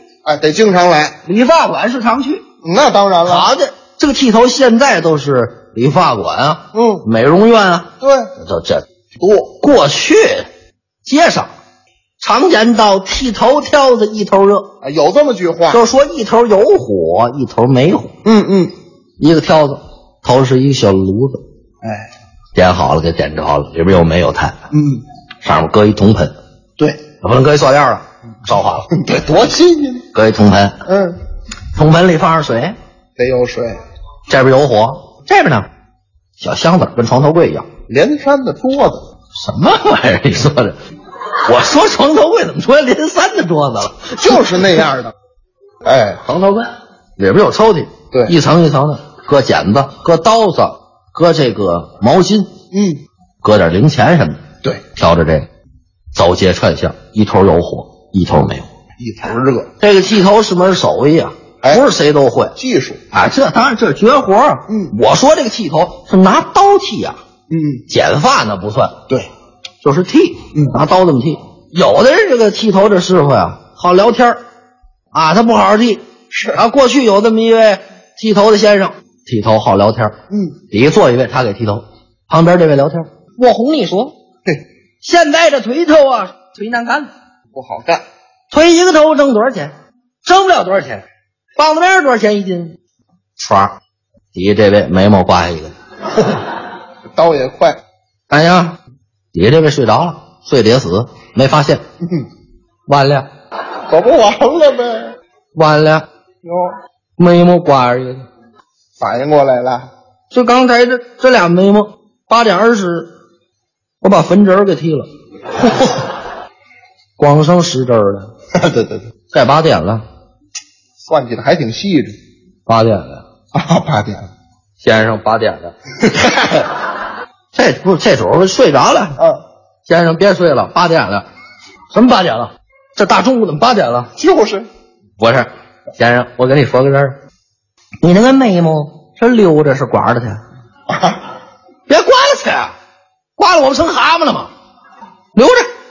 哎，得经常来，理发馆是常去。那当然了，好的，这个剃头现在都是理发馆啊、嗯，美容院啊，对，这这多，过去街上常言道“剃头挑子一头热啊有这么句”，话，就说一头有火，一头没火。嗯嗯，一个挑子头是一个小炉子，哎，点好了给点着了，里边又没有炭，嗯，上面搁一铜盆，对，不能搁一塑料了，烧化了。得多新鲜，搁一铜盆，嗯，铜盆里放上水，得有水，这边有火，这边呢，小箱子跟床头柜一样，连山的桌子，什么玩意儿？你说的，我说床头柜怎么出来连三的桌子了？就是那样的。哎，床头柜里边有抽屉，对一层一层的，搁剪子，搁刀子，搁这个毛巾，嗯，搁点零钱什么的，对，挑着这个走街串巷，一头有火，一头没有。一头热，这个剃头是门手艺啊，哎不是谁都会技术，啊。这当然这是绝活儿。啊嗯，我说这个剃头是拿刀剃啊，嗯，剪发那不算，对，就是剃，拿刀这么剃。有的人这个剃头这师傅呀，好聊天儿啊，他不好好剃。是啊，过去有这么一位剃头的先生，剃头好聊天儿嗯，底下坐一位，他给剃头，旁边这位聊天儿我哄你说，嘿，现在这腿头啊，忒难干了，不好干， 推一个头挣多少钱？挣不了多少钱，棒子面儿多少钱一斤？唰，底下这位眉毛刮一个，刀也快，哎呀，底下这位睡着了，睡得也死，没发现，嗯，完了。可不完了呗。完了，哟，眉毛刮一个，反应过来了， 就刚才这这俩眉毛，八点二十，我把坟侄儿给剃了，光剩十根儿了，对对对，该八点了，算计的还挺细致八点了，啊，八点 了，先生八点了，这不这主儿睡着了，啊，先生别睡了，八点了，什么八点了？这大中午怎么八点了？就是， 不是，先生，我跟你说个事儿，你那个眉毛是溜着是刮着去？别刮了去，刮了我不成蛤蟆了吗？留着，